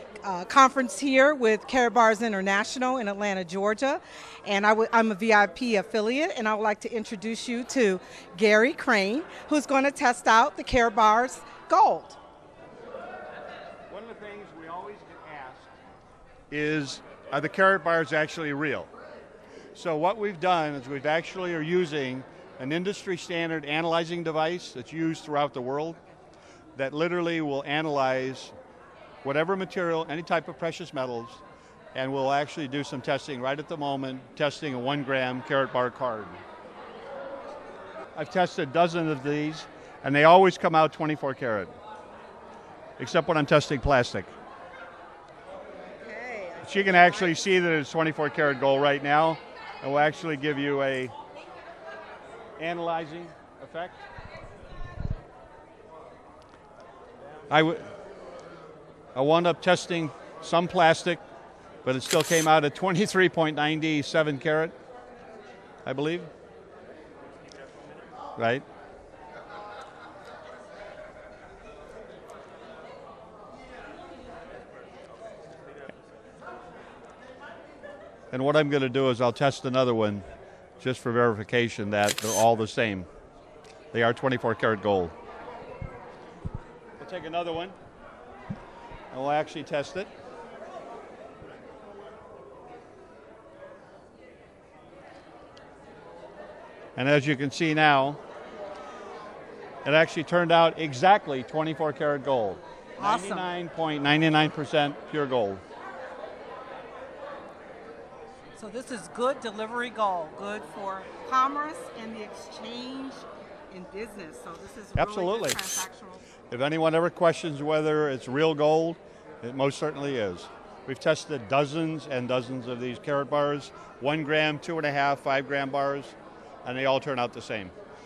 uh, conference here with Karatbars International in Atlanta, Georgia. And i w- I'm a VIP affiliate, and I would like to introduce you to Gary Crane, who's going to test out the Karatbars Gold. One of the things we always get asked is are the Karatbars actually real? So what we've done is we've actually are using an industry standard analyzing device that's used throughout the world that literally will analyze whatever material, any type of precious metals, and we'll actually do some testing right at the moment, testing a one gram Karatbar card. I've tested dozens of these, and they always come out 24 karat, except when I'm testing plastic. Okay. She can actually see that it's 24 karat gold right now, and we'll actually give you a analyzing effect. I, w- I wound up testing some plastic, but it still came out at 23.97 carat, I believe. Right? And what I'm going to do is I'll test another one just for verification that they're all the same. They are 24 karat gold. Take another one and we'll actually test it. And as you can see now, it actually turned out exactly 24 karat gold. Awesome. 99.99% pure gold. So this is good delivery gold, good for commerce and the exchange in business. So this is Absolutely. good transactional. If anyone ever questions whether it's real gold, it most certainly is. We've tested dozens and dozens of these Karatbars, one gram, two and a half, five gram bars, and they all turn out the same.